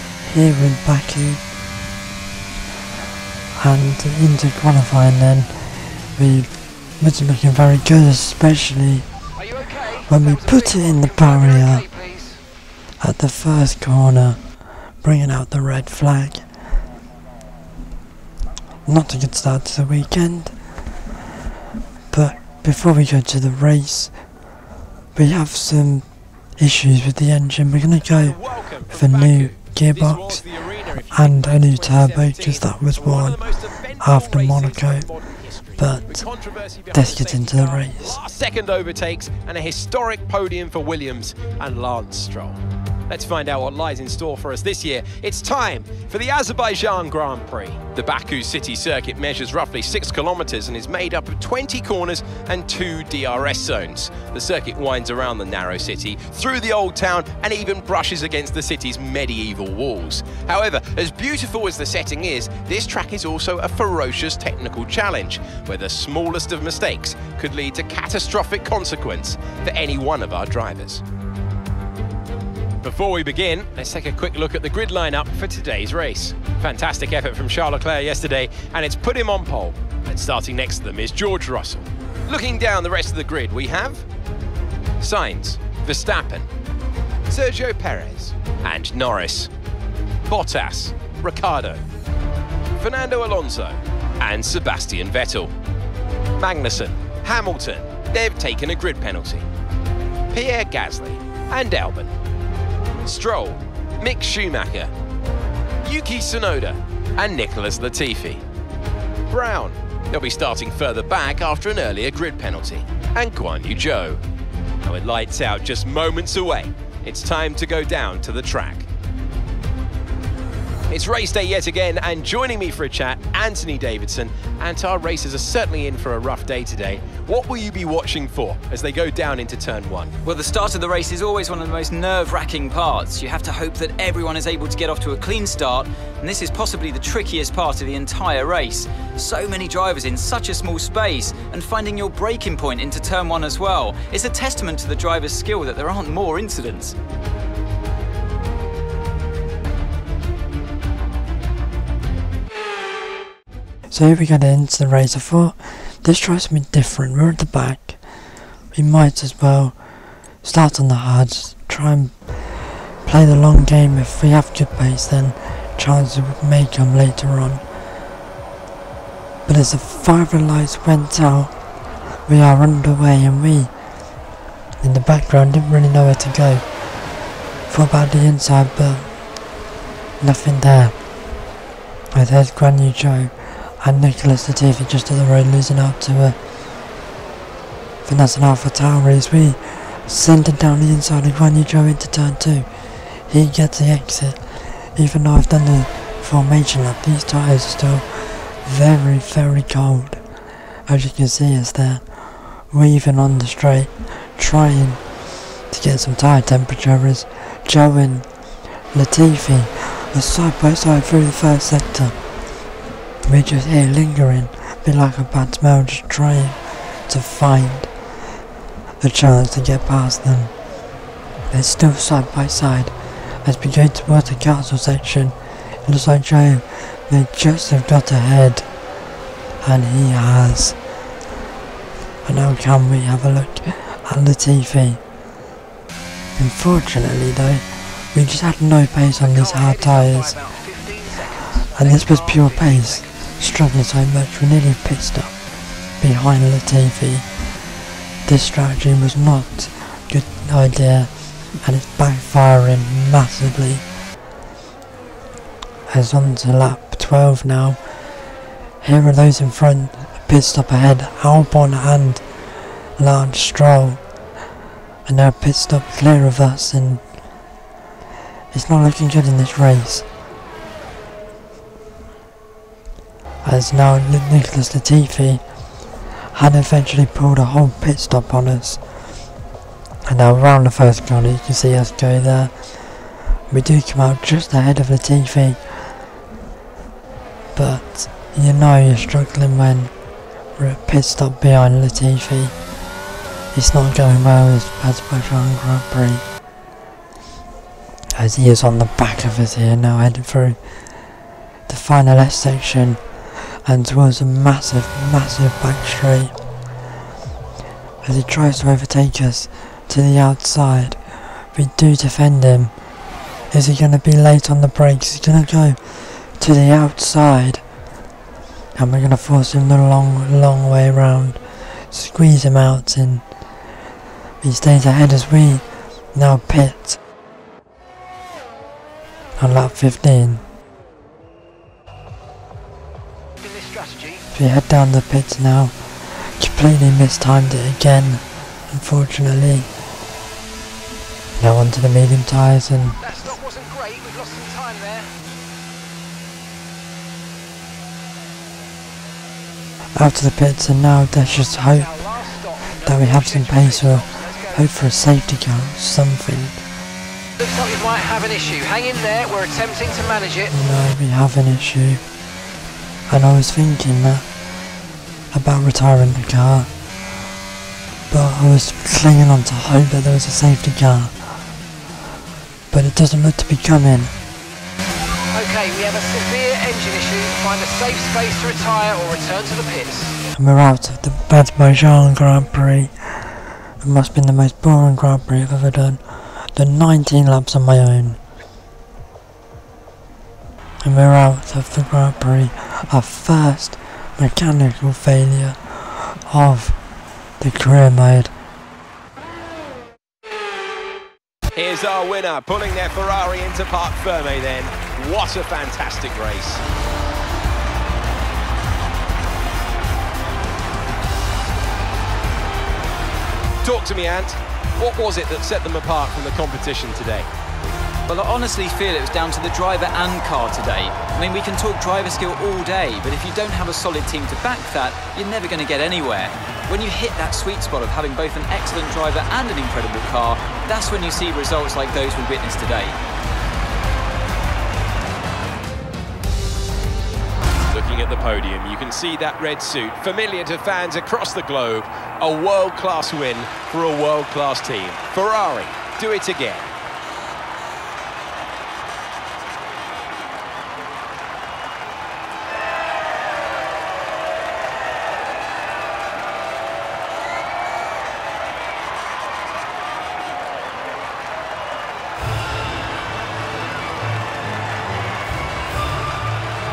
here in Baku. And into qualifying then we wasn't looking very good especially when we put it in the barrier at the first corner bringing out the red flag. Not a good start to the weekend before we go to the race, we have some issues with the engine. We're going to go with a new gearbox and a new turbo because that was one after Monaco. But let's get into the race. Second overtakes and a historic podium for Williams and Lance Stroll. Let's find out what lies in store for us this year. It's time for the Azerbaijan Grand Prix. The Baku city circuit measures roughly 6 kilometres and is made up of 20 corners and two DRS zones. The circuit winds around the narrow city, through the old town, and even brushes against the city's medieval walls. However, as beautiful as the setting is, this track is also a ferocious technical challenge, where the smallest of mistakes could lead to catastrophic consequence for any one of our drivers. Before we begin, let's take a quick look at the grid lineup for today's race. Fantastic effort from Charles Leclerc yesterday, and it's put him on pole. And starting next to them is George Russell. Looking down the rest of the grid, we have Sainz, Verstappen, Sergio Perez, and Norris, Bottas, Ricciardo, Fernando Alonso, and Sebastian Vettel. Magnussen, Hamilton, they've taken a grid penalty. Pierre Gasly and Albon Stroll, Mick Schumacher, Yuki Tsunoda, and Nicholas Latifi. Brown, they'll be starting further back after an earlier grid penalty, and Guan Yu Zhou. Now it lights out just moments away. It's time to go down to the track. It's race day yet again, and joining me for a chat, Anthony Davidson. And our racers are certainly in for a rough day today. What will you be watching for as they go down into turn one? Well, the start of the race is always one of the most nerve-wracking parts. You have to hope that everyone is able to get off to a clean start, and this is possibly the trickiest part of the entire race. So many drivers in such a small space, and finding your braking point into turn one as well. It's a testament to the driver's skill that there aren't more incidents. So we get into the. I thought this tries to be different. We're at the back. We might as well start on the hards, try and play the long game. If we have good pace, then chances may come later on. But as the fire lights went out, we are underway and we, in the background, didn't really know where to go. Thought about the inside, but nothing there. Oh, there's Yu Zhou and Nicholas Latifi just to the road losing out to uh, Vanessa Alpha Tauri as we send it down the inside of Guan Yu into turn 2. He gets the exit. Even though I've done the formation lap, these tyres are still very, very cold. As you can see as they're weaving on the straight, trying to get some tyre temperature as Zhou and Latifi are side by side through the first sector. We're just here lingering, a bit like a bad smell, just trying to find a chance to get past them. They're still side by side as we go towards the castle section. It looks like Zhou may just have got ahead, and he has. And now can we have a look at the TV? Unfortunately though, we just had no pace on these hard tyres, and this was pure pace struggling so much we nearly pit stop behind Latifi. This strategy was not a good idea and it's backfiring massively. As on to lap 12 now. Here are those in front, pit stop ahead, Albon and Lance Stroll. And now pit stop clear of us and it's not looking good in this race. As now Nicholas Latifi had eventually pulled a whole pit stop on us. And now around the first corner you can see us go there. We do come out just ahead of Latifi. But you know you're struggling when we're a pit stop behind Latifi. It's not going well with Azerbaijan Grand Prix. As he is on the back of us here now heading through the final S section and towards a massive, massive back straight. As he tries to overtake us to the outside. We do defend him. Is he going to be late on the brakes? He's going to go to the outside. And we're going to force him the long, long way around. Squeeze him out and he stays ahead as we now pit on lap 15. We head down the pits now. Completely mistimed it again, unfortunately. Now onto the medium tyres and That stop wasn't great, we've lost some time there. out to the pits and now let's just hope Our last stop. that we have some pace or hope for a safety car or something. Looks like we might have an issue. Hang in there, we're attempting to manage it. No, we have an issue. And I was thinking that about retiring the car. But I was clinging on to hope that there was a safety car. But it doesn't look to be coming. Okay, we have a severe engine issue. Find a safe space to retire or return to the pits. And we're out of the Azerbaijan Grand Prix. It must have been the most boring Grand Prix I've ever done. Done 19 laps on my own. And we're out of the Grand Prix. Our first mechanical failure of the career mode. Here's our winner, pulling their Ferrari into Parc Ferme then. What a fantastic race. Talk to me, Ant. What was it that set them apart from the competition today? Well, I honestly feel it was down to the driver and car today. I mean, we can talk driver skill all day, but if you don't have a solid team to back that, you're never going to get anywhere. When you hit that sweet spot of having both an excellent driver and an incredible car, that's when you see results like those we witnessed today. Looking at the podium, you can see that red suit, familiar to fans across the globe. A world-class win for a world-class team. Ferrari, do it again.